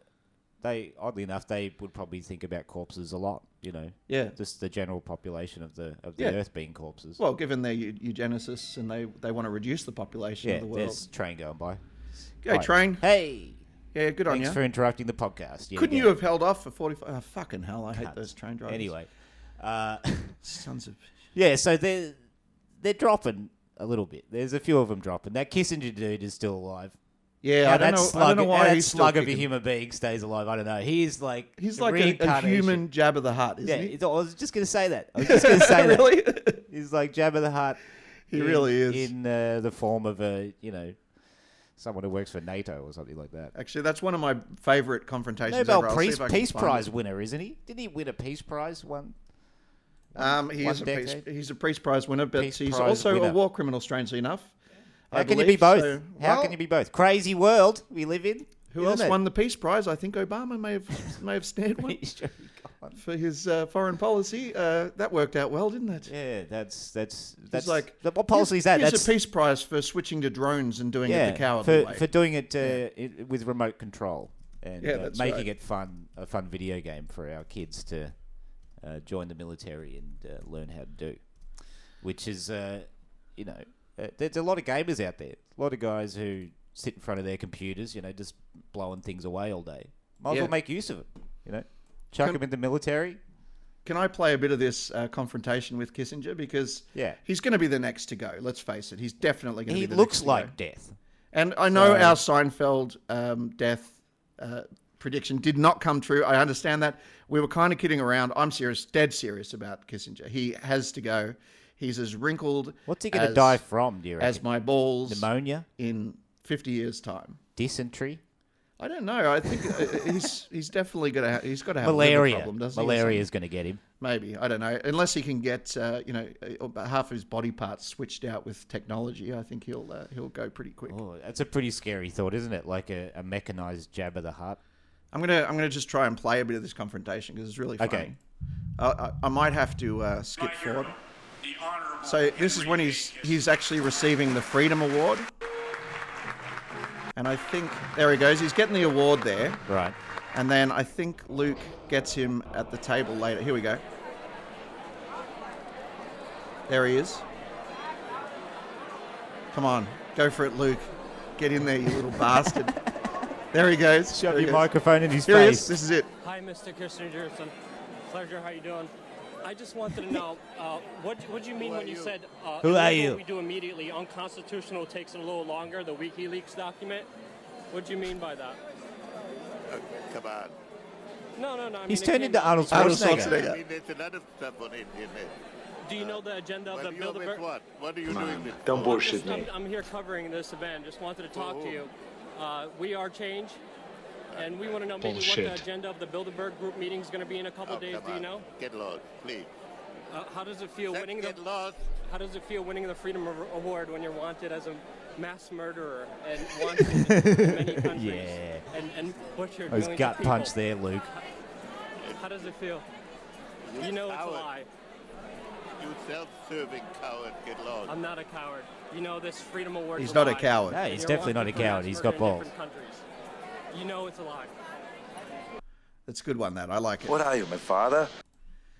they oddly enough they would probably think about corpses a lot. You know, Yeah. just the general population of the of the Yeah. earth being corpses. Well, given they're eu- eugenicists and they they want to reduce the population yeah, of the world. there's a train going by. Go train. Hey, Yeah, good on thanks you. for interrupting the podcast. Yeah, Couldn't yeah. you have held off for 45? Oh, fucking hell, I hate those train drivers. Anyway, uh, Sons of... yeah, so they're they're dropping a little bit. There's a few of them dropping. That Kissinger dude is still alive. Yeah, Now I, don't that know, slug, I don't know now why that he's still slug of a kicking. human being stays alive. I don't know. He's like He's the like a- a, reincarnation. human jab of the heart, isn't Yeah, he? it's- I was just gonna say that. I was just gonna say that. really? He's like Jabba the Hutt. He in- really is. in uh, the form of a you know someone who works for NATO or something like that. Actually, that's one of my favorite confrontations Nobel ever. I'll see Peace, if I can Peace find Prize it. winner, isn't he? Didn't he win a Peace Prize one? Um, he one is a peace, decade? he's a Peace Prize winner, but Peace he's Prize also a winner. war criminal, strangely enough. How I can you be believe, both? so- How well, can you be both? Crazy world we live in. Who isn't else it? won the Peace Prize? I think Obama may have may have snared one for his uh, foreign policy. Uh, that worked out well, didn't it? yeah, that's that's that's It's like the- what policy is that? Here's That's a peace prize for switching to drones and doing it the cowardly for, way. for doing it, uh, it with remote control and Yeah, uh, that's making right. it fun a fun video game for our kids to uh, join the military and uh, learn how to do, which is uh, you know uh, there's a lot of gamers out there, a lot of guys who sit in front of their computers, you know, just blowing things away all day. Might as Yeah. well make use of it, you know. Chuck Can- them in the military. Can I play a bit of this uh, confrontation with Kissinger because Yeah. he's going to be the next to go. Let's face it, he's definitely going to He be. the looks next like to go. death. and I know our Seinfeld um, death uh, prediction did not come true. I understand that we were kind of kidding around. I'm serious, dead serious about Kissinger. He has to go. He's as wrinkled. What's he going to as- die from? Do you As reckon? my balls Pneumonia, in 50 years' time. dysentery. I don't know. I think uh, he's he's definitely gonna ha- he's got to have a liver malaria. problem, doesn't he, or malaria is going to get him. something? Maybe I don't know. Unless he can get uh, you know uh, about half of his body parts switched out with technology, I think he'll uh, he'll go pretty quick. Oh, that's a pretty scary thought, isn't it? Like a, a mechanized jab of the heart. I'm gonna I'm gonna just try and play a bit of this confrontation because it's really funny. Okay. I, I, I might have to uh, skip forward. So this is when he's he's actually receiving the Freedom Award, and I think there he goes. He's getting the award there. Right. And then I think Luke gets him at the table later. Here we go. There he is. Come on, go for it, Luke. Get in there, you little bastard. There he goes. Shove There he your goes. microphone in his Here he is. face. This is it. Hi, Mr. Kissinger. It's a pleasure. How you doing? I just wanted to know uh, what what do you mean when you, said uh, Who are illegal you? We do immediately unconstitutional takes a little longer. The WikiLeaks document. What do you mean by that? Come on. No, no, no. I He's mean, it turned came- into Arnold Arnold Schwarzenegger. Schwarzenegger. I mean, there's a lot of stuff on it, in it. Do you know the agenda of But the you're with Bilderberg? what? What are you doing with Don't for? bullshit me. I'm, I'm here covering this event. Just wanted to talk to Ooh. you. Uh, we are change, and we want to know maybe what Bullshit. the agenda of the Bilderberg group meeting is going to be in a couple Oh, days. come Do you on. know? Get lost, please. Uh, how does it feel Let's winning the get lost. How does it feel winning the Freedom Av- Award when you're wanted as a mass murderer and wanted in many countries? Yeah. And, and butchered Those millions of Oh, gut people? punch there, Luke. How does it feel? You know it's a coward. lie. You self-serving coward. Get lost. I'm not a coward. You know this Freedom Award. He's not a coward. No, he's definitely not a coward. He's got balls. You know it's a lie. That's a good one. That I like it. What are you, my father?